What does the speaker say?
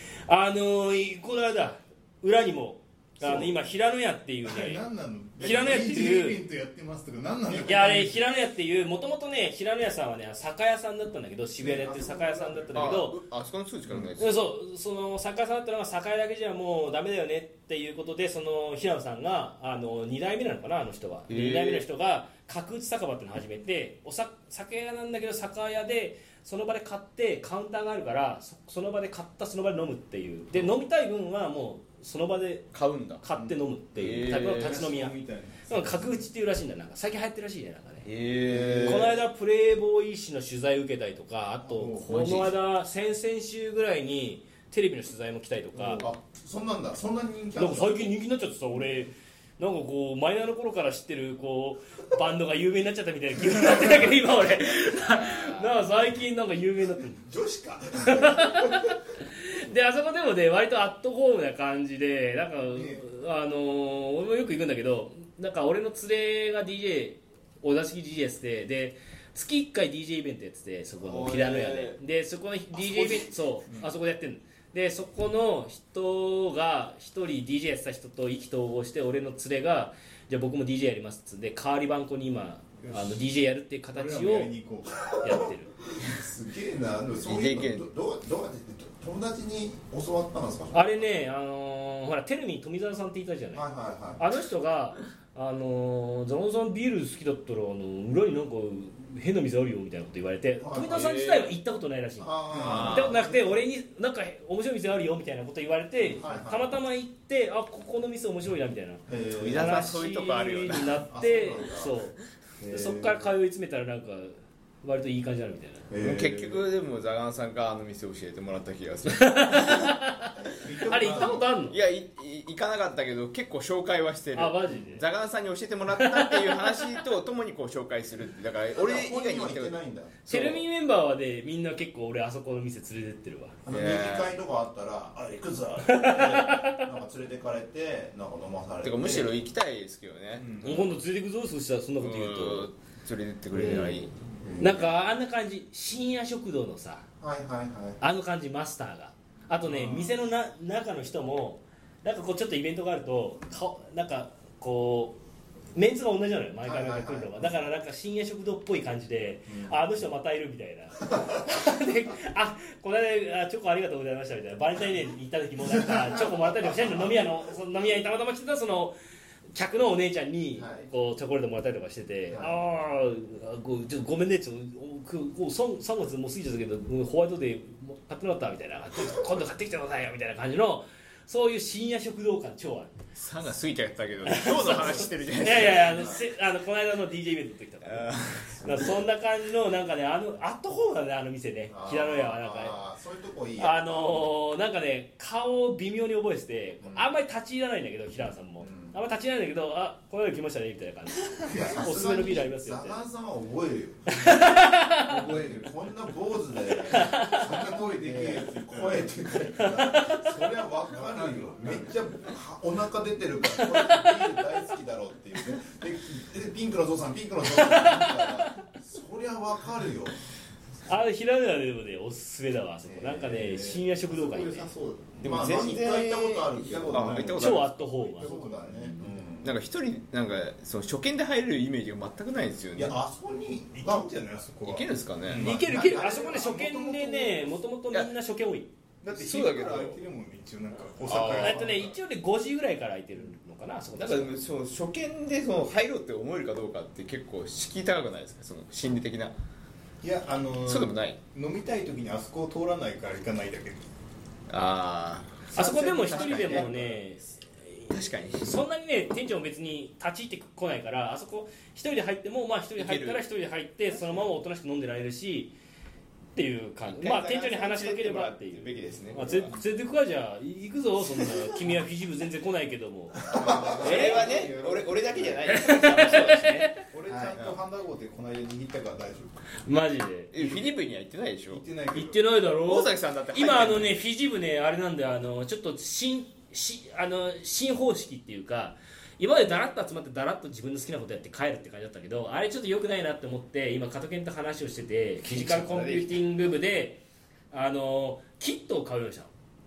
あのー、いこの間裏にもあそのう今平野屋っていうあれね何なの平野屋っていうデリリウムとやってますとか何なのいやあれ平野屋っていうもともとね平野屋さんはね酒屋さんだったんだけど渋谷でやってる酒屋さんだったんだけどああそこの数値からないですうんそうその酒屋さんだったのが酒屋だけじゃもうダメだよねっていうことでその平野さんがあの2代目なのかなあの人はへー2代目の人が角打ち酒場っていうのを始めておさ酒屋なんだけど酒屋でその場で買ってカウンターがあるからそその場で買ったその場で飲むっていうで飲みたい分はもうその場で買うんだ買って飲むっていへうー立ち飲み屋みたいなうん角打ちっていうらしいんだよなんか最近流行ってるらしいねなんかねへこの間プレイボーイ氏の取材受けたりとかあとおこの間先々週ぐらいにテレビの取材も来たりとかあそんなんだそんなに人気あなるんか最近人気になっちゃってさ俺なんかこうマイナーの頃から知ってるこうバンドが有名になっちゃったみたいな気になってたけど今俺 ななんか最近なんか有名になってる女子かであそこでもね割とアットホームな感じでなんか、えあのー俺もよく行くんだけどなんか俺の連れが DJ お座敷 DJ やっててで月1回 DJ イベントやっててそこの平野屋でへでそこの DJ イベントそうあそこでやってるのでそこの人が一人 DJ やってた人と意気投合して俺の連れがじゃあ僕も DJ やりますっつってで代わり番こに今よしあの DJ やるっていう俺ら形もをややりっに行こうてるすげえなでもそういうのどどうどうやって友達に教わったんですかあれねあのーほらテルミン富澤さんっていたじゃないはいはいはいあの人が、あのーザロンさんビール好きだったらあの裏になんか変な店あるよみたいなこと言われてはい富田さん自体は行ったことないらしい行あったことなくて俺になんか面白い店あるよみたいなこと言われてはいはいたまたま行ってあここの店面白いなみたいなーえー富田さんそういうとこあるよな話になってあそうでそっから通い詰めたらなんか割といい感じになるみたいなもう結局でもザガンさんからあの店教えてもらった気がするあれ行ったことあんのいやいい行かなかったけど結構紹介はしてるあマジでザガンさんに教えてもらったっていう話とともにこう紹介するってだから俺以本人外には行ってこないんだテルミンメンバーはねみんな結構俺あそこの店連れてってるわあのい二やー次会とかあったら「あ行く ぞ」ってなんか連れてかれてなんか飲まされとててかむしろ行きたいですけどね今度連れてくぞそしたらそんなうこと言うとん連れてってくれるならいいなんかあんな感じ深夜食堂のさはいはいはいあの感じマスターがあとねうん店のな中の人もなんかこうちょっとイベントがあると顔なんかこうメンツが同じなのよ毎回毎回来るのが、はいはいはいだからなんか深夜食堂っぽい感じで、ああの人またいるみたいな であこの間あチョコありがとうござい ましたみたいなバレンタインデーに行った時もなんかチョコもらったりもしてんの飲み屋のその飲み屋にたまたま来てたその客のお姉ちゃんにはいこうチョコレートもらったりとかしてて、はいああごちょっとごめんねちょっとくこう 3, 三月もう過ぎちゃったけどうんホワイトデーも買ってもらったみたいな今度買ってきてくださいよみたいな感じのそういう深夜食堂感超ある3が過ぎちゃったけど今日の話してるじゃないいですやかいやいやあ のせあのこの間の DJ イベントの時とかだからそんな感じのなんかねあのアットホームだねあの店ね平野屋はなんかねあーそういうとこいいあのー、なんかね顔を微妙に覚えてて、うんあんまり立ち入らないんだけど平野さんも、うんあんまり立ち入らないんだけどあこの間来ましたねみたいな感じおすすめのビールありますよってザワさんは覚えるよ 覚えるよこんな坊主でそんな声できるやついたら声でかいからそりゃわかるよめっちゃお腹出てるからこれビール大好きだろうっていうねででピンクのゾウさんピンクのゾウさんって言うからそりゃわかるよあの平野屋でもねおすすめだわあそこ、えーなんかね深夜食堂街ね良さそうでもまあ全然まあ一回行ったことあるけど行ったことないあ行ったこと超アットホーム行はったことないねなんか一人なんかその初見で入れるイメージが全くないんですようんいねやあそこにだ行けんじゃないあそこはいけるんですかね、いけるいけるまああそこね初見でねもともとみんな初見多いだってそうだけど昼から空いてるもんね一応なんかおあ酒ーえっとね一応ね5時ぐらいから空いてるのかなあそこなんかでもその初見でその入ろうって思えるかどうかって結構敷居高くないですかその心理的ないやあのーそうでもない飲みたい時にあそこを通らないから行かないだけああそこでも一人でもねあ確かにそんなにね店長も別に立ち入ってこないからあそこ一人で入ってもまあ一人で入ったらい一人で入ってそのままおとなしく飲んでられるしっていう感じまあ店長に話しかければっていうべきですねまあ、ぜ全然食わじゃあ行くぞそんな君はフィジ部全然来ないけどもそれはね俺俺だけじゃないです俺ちゃんとハンダーゴーでこの間握ったから大丈 マジでえフィリピンには行ってないでし夫ょ行ってないけど行ってないだろ大崎さんだって入って今あのねフィジ部ねあれなんだよあのちょっと新しあの新方式っていうか今までだらっと集まってだらっと自分の好きなことやって帰るって感じだったけどあれちょっと良くないなって思って今加藤健と話をしててフィジカルコンピューティング部であのキットを買うようにしたの